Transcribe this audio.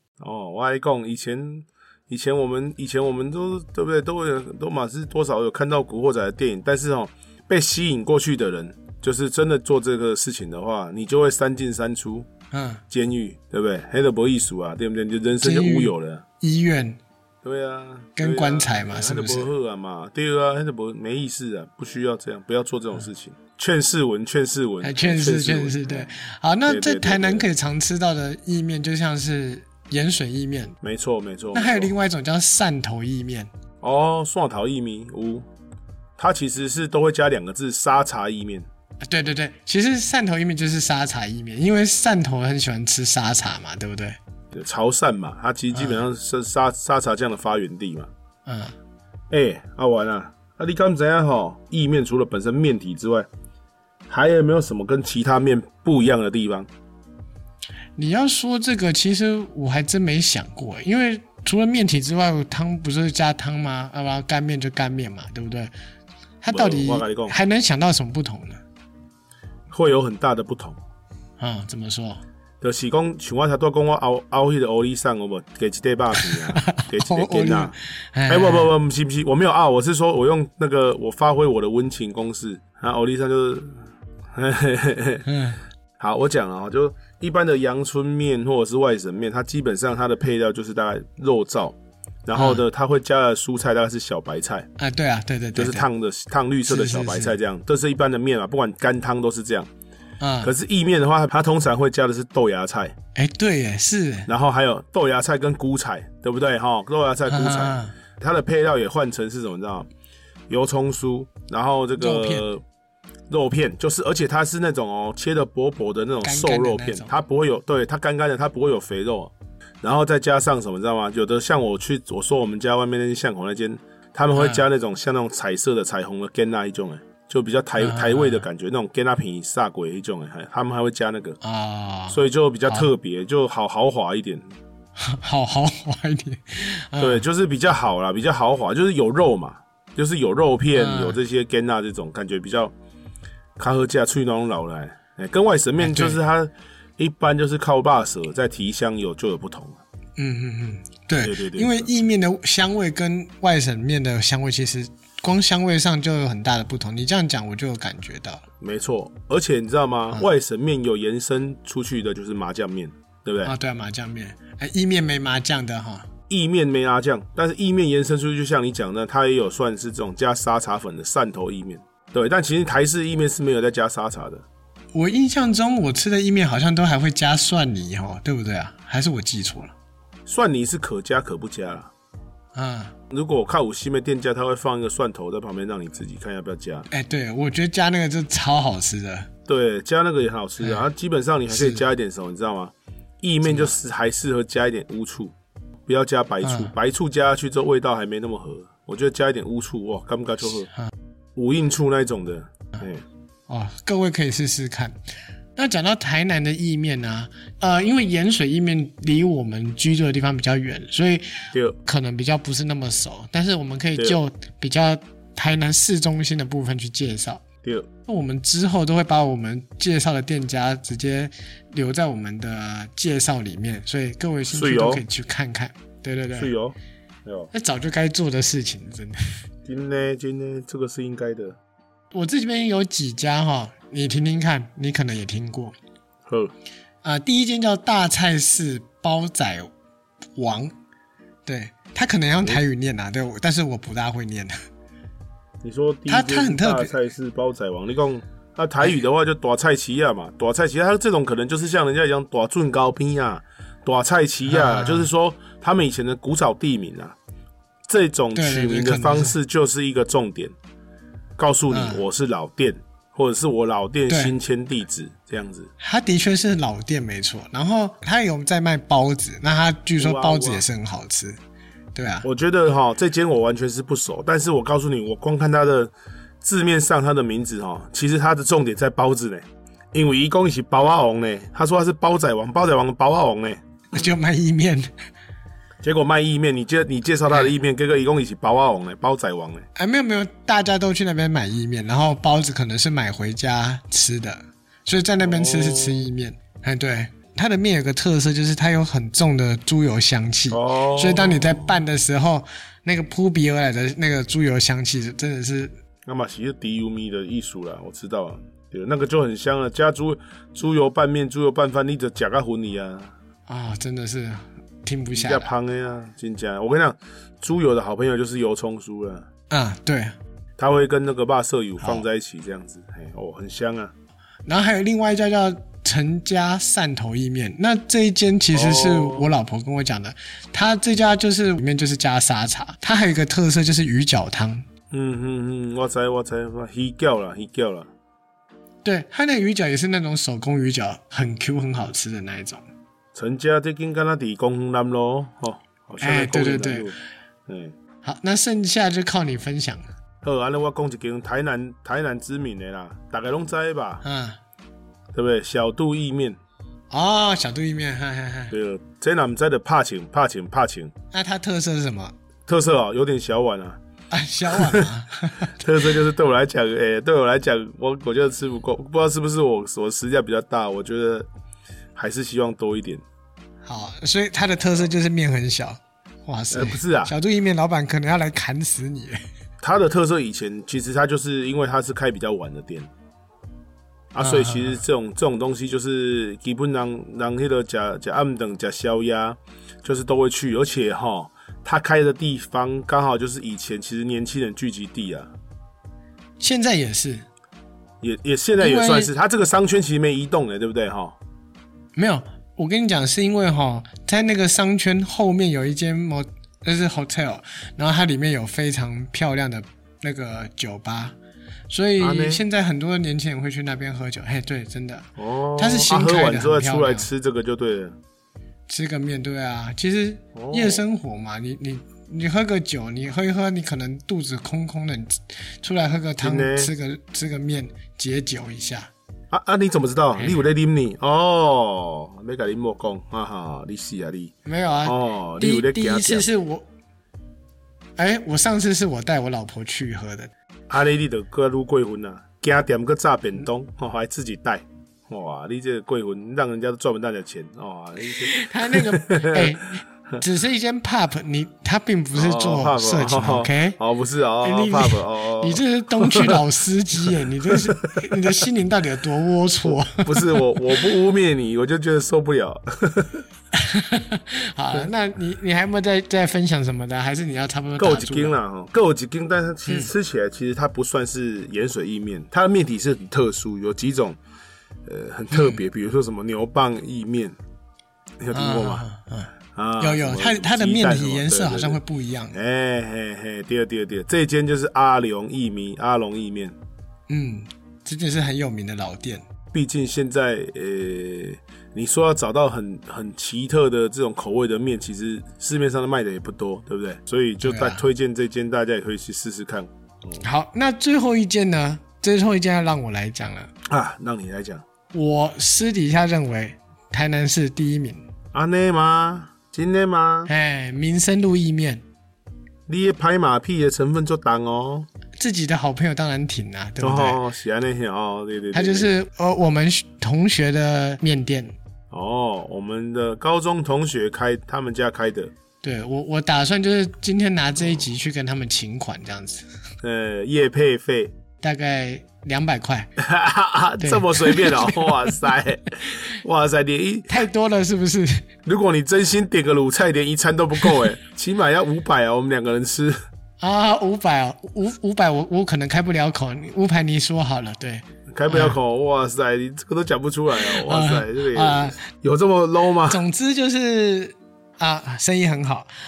哦，我还讲以前，以前我们以前我们都对不对？都有都嘛是多少有看到《古惑仔》的电影，但是哦，被吸引过去的人，就是真的做这个事情的话，你就会三进三出嗯，监狱，对不对？黑的博艺术啊，对不对？你就人生就监狱乌有了。啊医院对啊，跟对啊棺材嘛哎是不是黑的博赫啊嘛，对啊，黑的博没意思啊，不需要这样，不要做这种事情。劝世文，劝世文，嗯哎，确实劝确文实对。好，那嗯对对在对台南对可以常吃到的意面，就像是盐水意面，没错没错。那还有没错另外一种叫汕头意面。哦，蒜头薏米五，它其实是都会加两个字沙茶意面。啊对对对，其实汕头意面就是沙茶意面，因为汕头很喜欢吃沙茶嘛，对不对？对潮汕嘛，它其实基本上是啊沙沙茶酱的发源地嘛。嗯，哎、阿玩啊，啊你刚怎样吼？意面除了本身面体之外，还有没有什么跟其他面不一样的地方？你要说这个，其实我还真没想过，因为除了面体之外，汤不是加汤吗？啊，然后干面就干面嘛，对不对？它到底我我跟你讲还能想到什么不同呢？会有很大的不同。啊、怎么说？就是讲，像我头拄讲，我熬熬迄个欧力上，我无给一块肉片 啊，给一个欧力根啊。哎哎、不 不不，不是不是，我没有啊，我是说我用那个我发挥我的温情攻势，然后欧丽莎就是，嘿嘿嘿嘿嗯 好，我讲啊，就一般的阳春面或者是外省面，它基本上它的配料就是大概肉燥，然后嗯呢，它会加的蔬菜大概是小白菜，啊，对啊，对对就对，是对烫的烫绿色的是是小白是菜这样，这是一般的面啊，不管干汤都是这样。啊可，是意面的话，它通常会加的是豆芽菜，哎，对耶，是耶然后还有豆芽菜跟菇菜，对不对？哈，豆芽菜、菇菜。啊它的配料也换成是什么？你知道吗？油葱酥，然后这肉个片肉片就是，而且它是那种哦，切的薄薄的那种干瘦干的肉那片，种它不会有对它干干的，它不会有肥肉。啊然后再加上什么，你知道吗？有的像我去我说我们家外面那间巷口那间，他们会啊加那种像那种彩色的彩虹的 g 那一种哎，就比较台嗯台味的感觉，那种 g 那品煞鬼一种哎，还他们还会加那个，啊，所以就比较特别，就好豪华一点。好豪华一点，啊对，就是比较好啦，比较豪华，就是有肉嘛，就是有肉片，嗯有这些 g a n a 这种感觉比较卡和架脆那种老来，哎、跟外省面对就是它一般就是靠把舌在提香有就有不同。嗯嗯嗯，对对对对因为意面的香味跟外省面的香味其实光香味上就有很大的不同。你这样讲，我就有感觉到了没错，而且你知道嗯吗？外省面有延伸出去的就是麻酱面，对不对？啊。对啊，麻酱面，哎，意面没麻酱的哈，意面没麻酱，但是意面延伸出去，就像你讲的，它也有算是这种加沙茶粉的汕头意面。对，但其实台式意面是没有在加沙茶的。我印象中我吃的意面好像都还会加蒜泥哈，对不对啊？还是我记错了？蒜泥是可加可不加啦，啊，如果我看五星妹店家，他会放一个蒜头在旁边，让你自己看要不要加。哎，对，我觉得加那个就超好吃的。对，加那个也很好吃啊。哎它基本上你还可以是加一点什么，你知道吗？意面就是还适合加一点乌醋，不要加白醋嗯。白醋加下去之后味道还没那么合，我觉得加一点乌醋，哇，干不干就喝。嗯五印醋那一种的，哎，哦，各位可以试试看。那讲到台南的意面呢、啊，呃，因为盐水意面离我们居住的地方比较远，所以对，可能比较不是那么熟，但是我们可以对就比较台南市中心的部分去介绍。对，那我们之后都会把我们介绍的店家直接留在我们的介绍里面，所以各位有兴趣是哦都可以去看看。对对是对，有，有，那早就该做的事情，真的。哎今天今天这个是应该的。我这边有几家哈、你听听看，你可能也听过。好，啊，第一间叫大菜市煲仔王，对他可能要用台语念啊，对，我但是我不大会念。你说第一它间它很特大别哎菜是煲仔王，你讲那台语的话就大菜奇亚嘛，大菜奇亚，它这种可能就是像人家一样大俊高兵啊，大菜奇亚，啊就是说他们以前的古早地名啊，这种对对取对名的可能方是式就是一个重点，告诉你嗯我是老店，或者是我老店对新迁地址这样子。它的确是老店没错，然后它有在卖包子，那它据说哇包子哇也是很好吃，对啊，我觉得哈，这间我完全是不熟，但是我告诉你，我光看它的字面上它的名字哈，其实它的重点在包子呢，因为一共一起包阿红呢，他说他是包仔王，包仔王的包阿红呢， 就卖意面。结果卖意面，你介你介绍他的意面，哥哥一共一起包阿红呢，包仔王呢，哎，没有没有，大家都去那边买意面，然后包子可能是买回家吃的，所以在那边吃是吃意面。哦哎，对，它的面有个特色就是它有很重的猪油香气，哦所以当你在拌的时候，那个扑鼻而来的那个猪油香气真的是那么其实迪油咪的艺术啦，我知道啊，对，那个就很香了，啊加猪猪油拌面、猪油拌饭，你就夹个混你啊，啊、真的是停不比下较来。胖的呀、啊，真假？我跟你讲，猪油的好朋友就是油葱酥了。啊，对。它会跟那个辣色油放在一起这样子，哎哦，很香啊！然后还有另外一家叫陈家汕头意面，那这一间其实是哦我老婆跟我讲的，她这家就是里面就是加沙茶，它还有一个特色就是鱼饺汤。嗯嗯嗯，我知我知，我鱼饺啦，鱼饺啦，对，它那个鱼饺也是那种手工鱼饺，很 Q 很好吃的那一种。陈家这间敢若伫公园南哦路吼，好像在哎对公园对南路。嗯，好，那剩下就靠你分享了。好，安尼我讲一间台南台南知名的啦，大家拢知道吧，嗯，对不对？小肚意面，哦，小肚意面，嗨嗨嗨。对，这若毋知的拍请拍请拍请，那它特色是什么？特色哦，有点小碗啊。啊，小碗吗？ 特色就是对我来讲， 诶、对我来讲，我我觉得吃不够，不知道是不是我我食量比较大，我觉得还是希望多一点。好，所以它的特色就是面很小。哇塞，呃不是啊小肚意面老板可能要来砍死你。它的特色以前其实它就是因为它是开比较晚的店啊，嗯所以其实这种这种东西就是基本上让那个假假暗等假宵夜，就是都会去，而且哈，它开的地方刚好就是以前其实年轻人聚集地啊，现在也是，也也现在也因为算是它这个商圈其实没移动的，对不对哈？没有，我跟你讲，是因为哈，在那个商圈后面有一间 mo，那是 hotel，然后它里面有非常漂亮的那个酒吧，所啊呢以现在很多年轻人会去那边喝酒。嘿，对，真的，哦，它是新啊开的喝完之后很漂出来亮吃这个就对了。吃个面对啊，其实夜生活哦嘛，你你。你喝个酒，你喝一喝，你可能肚子空空的，你出来喝个汤真的，吃个吃个面，解酒一下。啊啊！你怎么知道？你有在啉你哦？没跟你莫讲，哈哈，你是啊你没有啊，哦，你第有在第行一次店是我，哎，我上次是我带我老婆去喝的，安啊尼你就搁愈过分啊！加点个炸便当，吼、还自己带，哇！你这个过分，让人家都赚不到你的钱，哇！你 这他那个 哎、只是一间 pub，你他并不是做色情、哦 o k 哦，不是哦你你，pub 哦，你这是东区老司机耶！ 你这是你的心灵到底有多龌龊？ 不是我，我不污蔑你，我就觉得受不了。好了，那你你还有没有再再分享什么的？还是你要差不多够打几住斤了？嗯啦，哈，够几斤，但是其实吃起来其实它不算是盐水意面，它的面体是很特殊，有几种呃很特嗯别，比如说什么牛蒡意面，你有听过吗？啊有有，它它的面体颜色好像。什么鸡蛋什么对对会对不一样。哎嘿嘿，对对对，这间就是阿龙意米阿龙意面。嗯，这件是很有名的老店。毕竟现在呃，你说要找到很很奇特的这种口味的面，其实市面上的卖的也不多，对不对？所以就对再啊推荐这间，大家也可以去试试看好，那最后一件呢？最后一件要让我来讲了。啊。让你来讲，我私底下认为台南市第一名，安内吗？真的吗？哎，民生路意面，你的拍马屁的成分就重哦，自己的好朋友当然挺啊，对不对？哦，喜安内哦，对对对，他对就是呃我们同学的面店，哦，我们的高中同学开他们家开的，对我我打算就是今天拿这一集去跟他们请款这样子，呃，叶配费。大概两百块， 对这么随便 哦，哇塞，哇塞，连一太多了是不是？ 如果你真心点个卤菜，连一餐都不够哎，起码要五百啊，我们两个人吃。啊，五百哦，五五百我我可能开不了口，五百你说好了，对，开不了口，哇塞，你这个都讲不出来啊！哇塞，啊这个也啊有这么 low 吗？总之就是啊，生意很好，